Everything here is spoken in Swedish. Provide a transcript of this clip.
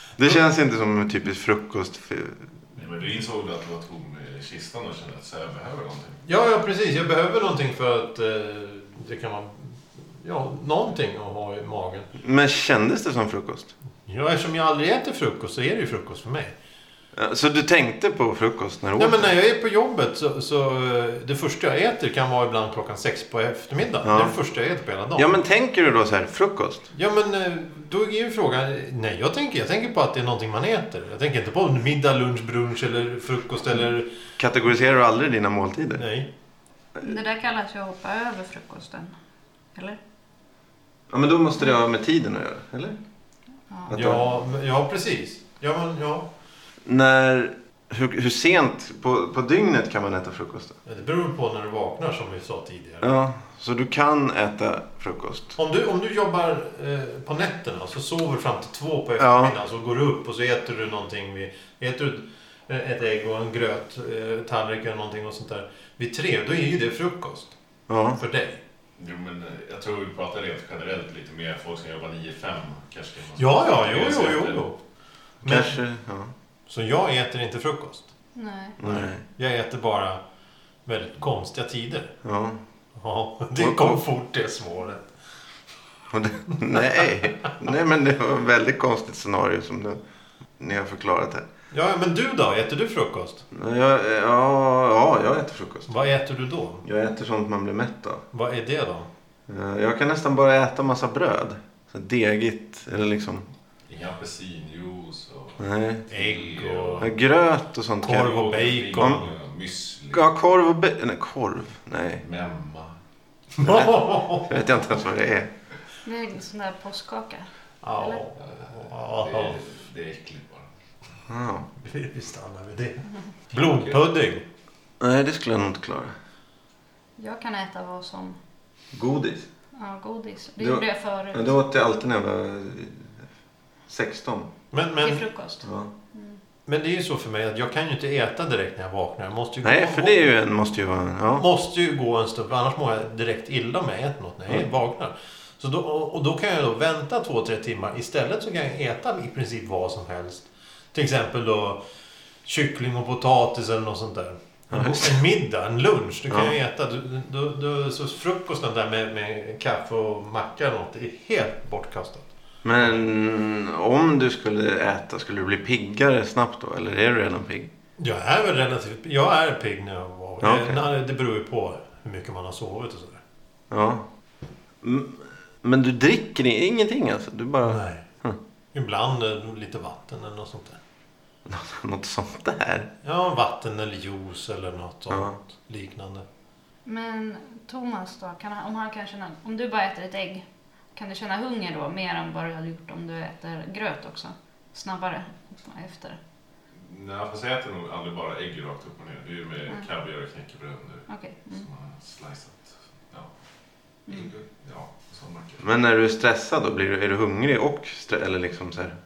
Det känns inte som en typisk frukost. för- Nej, men du insåg du att du var tom i kistan och kände att så här, jag behöver någonting. Ja, ja, precis. Jag behöver någonting för att eh, det kan vara... Ja, någonting att ha i magen. Men kändes det som frukost? Ja, eftersom jag aldrig äter frukost så är det ju frukost för mig. Ja, Så du tänkte på frukost när du Nej, åt? men när jag är på jobbet så, så eh, det första jag äter kan vara ibland klockan sex på eftermiddagen. Ja. Det är det första jag äter på hela dagen. Ja, men tänker du då så här, frukost? Ja, men, eh, då är ju frågan... Nej, jag tänker, jag tänker på att det är någonting man äter. Jag tänker inte på middag, lunch, brunch eller frukost eller... Mm. Kategoriserar du aldrig dina måltider? Nej. Det där kallas ju att hoppa över frukosten. Eller? Ja, men då måste det ha med tiden att göra, eller? Ja. Vänta. Ja, men- ja, precis. Ja, men, ja. När, hur, hur sent på, på dygnet kan man äta frukost? Då? Men Det beror på när du vaknar, som vi sa tidigare. Ja, så du kan äta frukost? Om du, om du jobbar eh, på nätterna och så sover fram till två på eftermiddagen så går du upp och så äter du någonting. Vid, äter du ett- ett ägg och en gröt, eh, tallrik eller någonting och sånt där. Vid tre, då är ju det frukost Ja. för dig. Jo, men eh, jag tror vi pratar rent generellt lite mer folk som jobbar 9-5 kanske. kan man- Ja, ja, jo, jo, jo. jo. Men, Kanske, ja. så jag äter inte frukost. Nej. Nej. Jag äter bara väldigt konstiga tider. Ja. Ja, det kom fort det svaret. Och det, nej. nej, men det var ett väldigt konstigt scenario som du, ni har förklarat här. Ja, men du då? Äter du frukost? Jag, ja, ja, jag äter frukost. Vad äter du då? Jag äter sånt man blir mätt av. Vad är det då? Eh, Jag kan nästan bara äta massa bröd. Så degigt, eller liksom... Inga apelsinjuice och... Nej. Ägg Ja, och... Gröt och sånt. kan jag- Korv och bacon. Ja, Müsli. Ja, korv och... Be- nej, korv. Nej. Memma. Jag vet inte ens vad det är. Det är en sån där påskkaka. Ja, Det ja, är, det är äckligt bara. Ja. vi vi stannar vid det. Blodpudding. Nej, det skulle jag nog inte klara. Jag kan äta vad som... Godis? Ja, godis. Det Du- gjorde jag förut. Men det åt jag alltid när jag var eh, 16. Men, Till men, frukost. Ja. men det är ju så för mig att jag kan ju inte äta direkt när jag vaknar. Jag måste ju Nej, gå, för det är ju en, måste ju vara... Ja. måste ju gå en stund, annars mår jag direkt illa om jag äter något när jag Mm. vaknar. Så då, och och då kan jag då vänta två, tre timmar. Istället så kan jag äta i princip vad som helst. Till exempel då kyckling och potatis eller något sånt där. En, en middag, en lunch, du kan Ja. jag äta. Du, du, du, så frukosten där med, med kaffe och macka eller något, det är helt bortkastat. Men om du skulle äta, skulle du bli piggare snabbt då? Eller är du redan pigg? Jag är väl relativt... Jag är pigg när jag var... Ja, det- okej. nej, Det beror ju på hur mycket man har sovit och sådär. Ja. M- Men du dricker i- ingenting alltså? Du bara... Nej. Ibland eh, lite vatten eller något sånt där. Något sånt där? Ja, vatten eller juice eller något sånt Ja. liknande. Men Thomas då, kan han, om, han kan känna, om du bara äter ett ägg, kan du känna hunger då mer än vad du hade gjort om du äter gröt också? Snabbare efter. Nej, fast jag äter nog aldrig bara ägg rakt upp och ner. Det är ju med Mm. kaviar och knäckebröd nu Okej. Mm. som har slicat. Ja, Mm. ägg och- ja, och sån macka. Men när du är stressad då? Blir du, är du hungrig och stressad? Eller liksom så här...